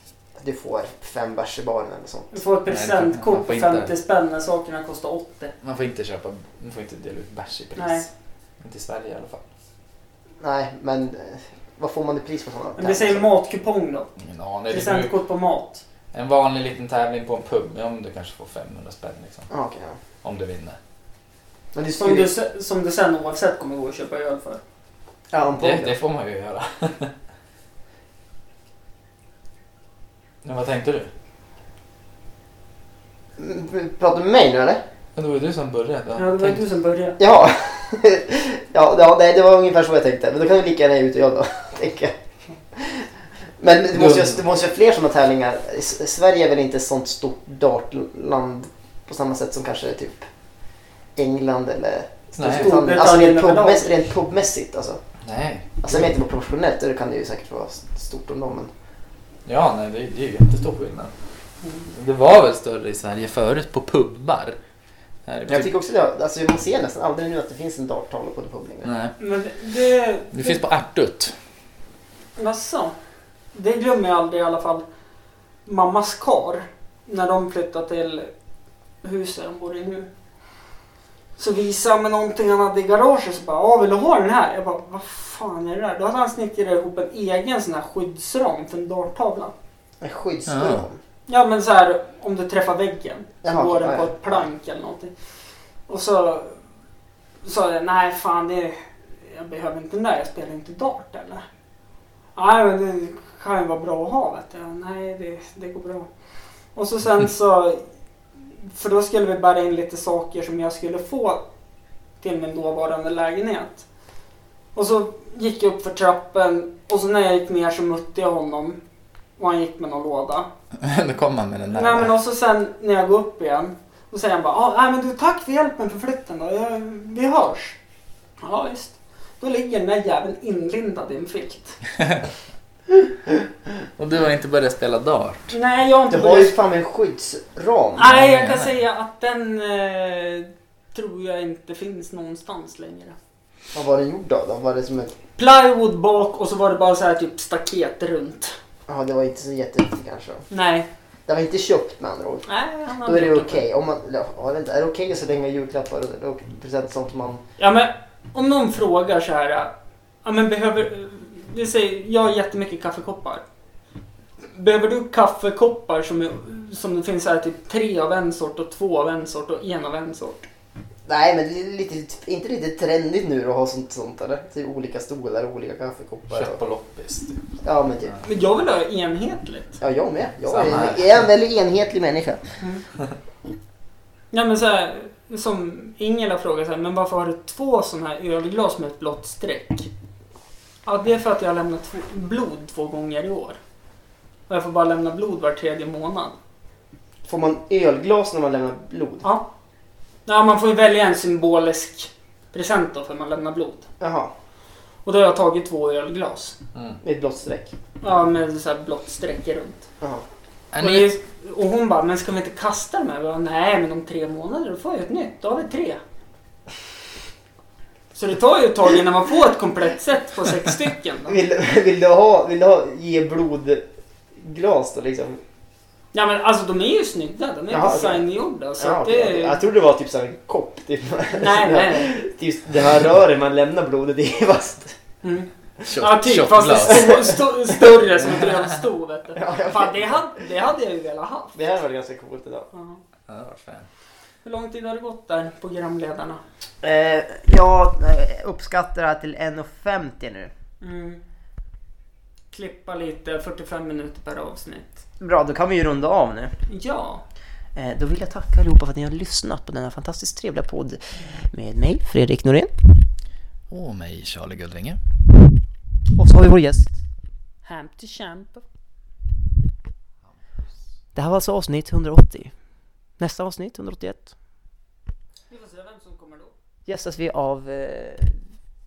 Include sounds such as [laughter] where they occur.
att du får fem bärs i baren eller sånt. Du får ett Nej, det får- man presentkort får på inte. 50 spänn när sakerna kostar 80. Man får inte köpa, man får inte dela ut bärs i pris. Nej. Inte i Sverige i alla fall. Nej, men eh, vad får man i pris på sådana? Men vi säger matkupong då. Ingen aning. Det beror- Presentkort på mat. En vanlig liten tävling på en pub, ja, men du kanske får 500 spänn liksom. Ja, Ah, okej. ja. Om du vinner. Men det Som skulle du, ju... se- som du sen oavsett kommer gå och köpa öl för. Ja, om Det, det, det får man ju göra. [laughs] Men vad tänkte du? Mm, Pratar du med mig nu eller? Men det var ju du som började. Ja, det var ju Tänkte- du som började. Ja. [laughs] ja, ja nej, det var ungefär så jag tänkte. Men då kan vi lika gärna ge ut och jag då, [laughs] tänker jag. Men det måste, ju, det måste ju vara fler sådana tävlingar. S- Sverige är väl inte ett sånt stort dartland på samma sätt som kanske typ England eller Nej. Storbritannien. Alltså rent, pubmäss- rent pubmässigt alltså. Nej. Alltså jag vet inte vad professionellt är, det kan det ju säkert vara stort om dem. Men... Ja, nej, det, det är ju jättestor skillnad. Mm. Det var väl större i Sverige förut på pubbar? Här, Jag tycker också det, alltså man ser nästan aldrig nu att det finns en darttavla på en pub längre. Nej. Men det... det, Det finns på Ärtut. Jaså? Det glömmer jag aldrig i alla fall. Mammas kar. När de flyttade till huset de bor i nu. Så visade han mig någonting han hade i garaget. Så bara, ja vill du ha den här? Jag bara, vad fan är det där? Då hade han snickrat ihop en egen sån här skyddsram för en darttavla. En skyddsdom. Ja. Ja men så här om du träffar väggen så Jaha, går den ja, på ja. ett plank eller någonting. Och så sa jag nej fan det, jag behöver inte den där, jag spelar inte dart eller. Nej men det kan ju vara bra att ha vet du. Jag, Nej det, det går bra. Och [laughs] så sen så, för då skulle vi bära in lite saker som jag skulle få till min dåvarande lägenhet. Och så gick jag upp för trappen och så när jag gick ner så mötte jag honom och han gick med någon låda. [laughs] Då kom man med den där. Nej men och så sen när jag går upp igen. Då säger han bara, ah, nej men du tack för hjälpen för flytten då. Jag, vi hörs. Ja visst. Då ligger den där jäveln inlindad i en filt. Och du har inte börjat spela dart? Nej jag har Du inte har ju börjat. fan en skyddsram. Nej jag Nej, kan nej. säga att den eh, tror jag inte finns någonstans längre. Vad var den gjord av då? Var det som ett... Plywood bak och så var det bara så här typ staket runt. Ja, det var inte så jättefint kanske. Nej. Det var inte köpt med andra ord. nej han har Då är det gjort okej. Om man... ja, jag vet inte, är det okej så länge julklappar och- och present sånt man... Ja men om någon frågar så här. Ja men behöver... Vi säger, jag har jättemycket kaffekoppar. Behöver du kaffekoppar som, är, som det finns så här typ tre av en sort och två av en sort och en av en sort? Nej, men det är lite, inte lite trendigt nu att ha sånt, sånt eller? Typ olika stolar och olika kaffekoppar. Köp Och... på loppis. typ. Ja, men typ. Men jag vill ha enhetligt. Ja, jag med. Jag Samma är, här. jag är en väldigt enhetlig människa. Ja men så här, som Ingela frågar så här, men varför har du två sådana här ölglas med ett blått streck? Ja det är för att jag har lämnat två, blod två gånger i år. Och jag får bara lämna blod var tredje månad. Får man ölglas när man lämnar blod? Ja. ja. Man får ju välja en symbolisk present då för man lämnar blod. Jaha, Och då har jag tagit två ölglas. Mm. med ett blått streck. Ja, med så här blått streck runt. Jaha. Är Och, ni, det- och hon bara, men ska vi inte kasta dem här? Jag bara, Nej, men om tre månader då får jag ett nytt. Då har vi tre. Så det tar ju ett tag innan man får ett komplett set på [laughs] sex stycken. Då. Vill, [laughs] vill, du ha, vill du ha, ge blodglas då liksom? Ja men alltså de är ju snygga, de är Jaha, designgjorda. Så Ja, att det okej. är... Jag trodde det var typ så här en kopp. Typ. Nej, nej. Typ det här röret man lämnar blodet i. [laughs] Fast... Mm. Tjock- Ja, typ. Fast det tjockglas. är sto- sto- [laughs] större som ett ölstol vet du. Ja, jag Fan, vet. det hade, det hade jag ju velat ha. Det här var ganska coolt idag. Ja. Ja, det var fan. Hur lång tid har det gått där, programledarna? Eh, jag eh, uppskattar det här till 1,50 nu. Mm. Klippa lite, 45 minuter per avsnitt. Bra, då kan vi ju runda av nu. Ja. Eh, då vill jag tacka allihopa för att ni har lyssnat på denna fantastiskt trevliga podd med mig, Fredrik Norén. Och mig, Charlie Guldvinge. Och så har vi vår gäst. Hem till kämp. Det här var alltså avsnitt 180. Nästa avsnitt, 181, Vi får se vem som kommer då. gästas vi av... Eh,